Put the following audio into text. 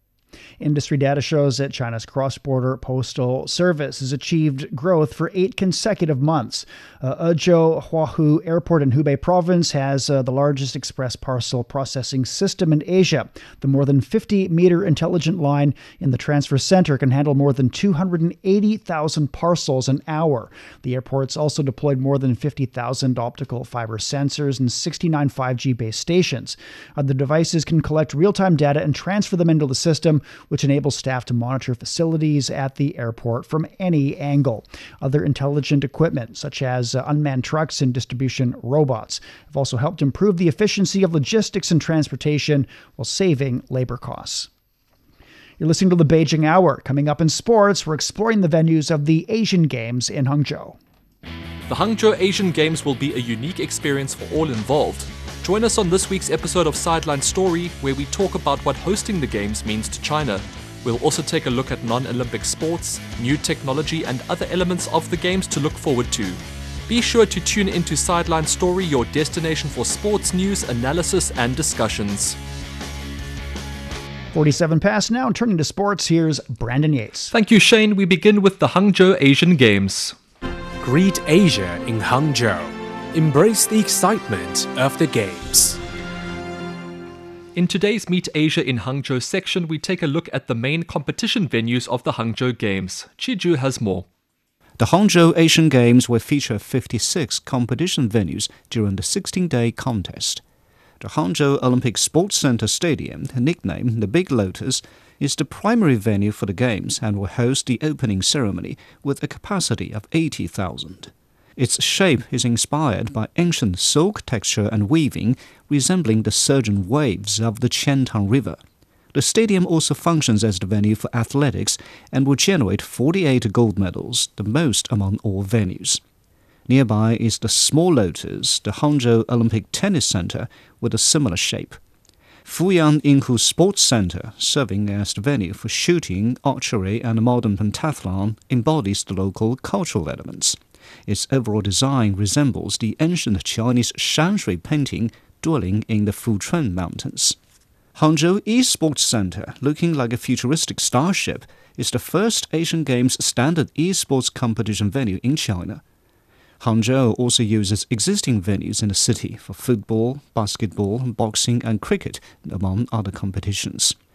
Industry data shows that China's cross border postal service has achieved growth for eight consecutive months. Uh, Ezhou Huahu Airport in Hubei province has uh, the largest express parcel processing system in Asia. The more than 50 meter intelligent line in the transfer center can handle more than 280,000 parcels an hour. The airport's also deployed more than 50,000 optical fiber sensors and 69 5G base stations. Uh, the devices can collect real time data and transfer them into the system which enables staff to monitor facilities at the airport from any angle. Other intelligent equipment, such as uh, unmanned trucks and distribution robots, have also helped improve the efficiency of logistics and transportation while saving labor costs. You're listening to the Beijing Hour. Coming up in sports, we're exploring the venues of the Asian Games in Hangzhou. The Hangzhou Asian Games will be a unique experience for all involved. Join us on this week's episode of Sideline Story, where we talk about what hosting the Games means to China. We'll also take a look at non Olympic sports, new technology, and other elements of the Games to look forward to. Be sure to tune into Sideline Story, your destination for sports news, analysis, and discussions. 47 past now, turning to sports, here's Brandon Yates. Thank you, Shane. We begin with the Hangzhou Asian Games. Greet Asia in Hangzhou. Embrace the excitement of the Games. In today's Meet Asia in Hangzhou section, we take a look at the main competition venues of the Hangzhou Games. Qi Zhi has more. The Hangzhou Asian Games will feature 56 competition venues during the 16 day contest. The Hangzhou Olympic Sports Center Stadium, nicknamed the Big Lotus, is the primary venue for the Games and will host the opening ceremony with a capacity of 80,000. Its shape is inspired by ancient silk texture and weaving, resembling the surging waves of the Qiantang River. The stadium also functions as the venue for athletics and will generate 48 gold medals, the most among all venues. Nearby is the Small Lotus, the Hangzhou Olympic Tennis Center, with a similar shape. Fuyang Yinghu Sports Center, serving as the venue for shooting, archery, and modern pentathlon, embodies the local cultural elements. Its overall design resembles the ancient Chinese Shanshui painting dwelling in the Fuchun Mountains. Hangzhou Esports Center, looking like a futuristic starship, is the first Asian Games standard esports competition venue in China. Hangzhou also uses existing venues in the city for football, basketball, boxing, and cricket, among other competitions.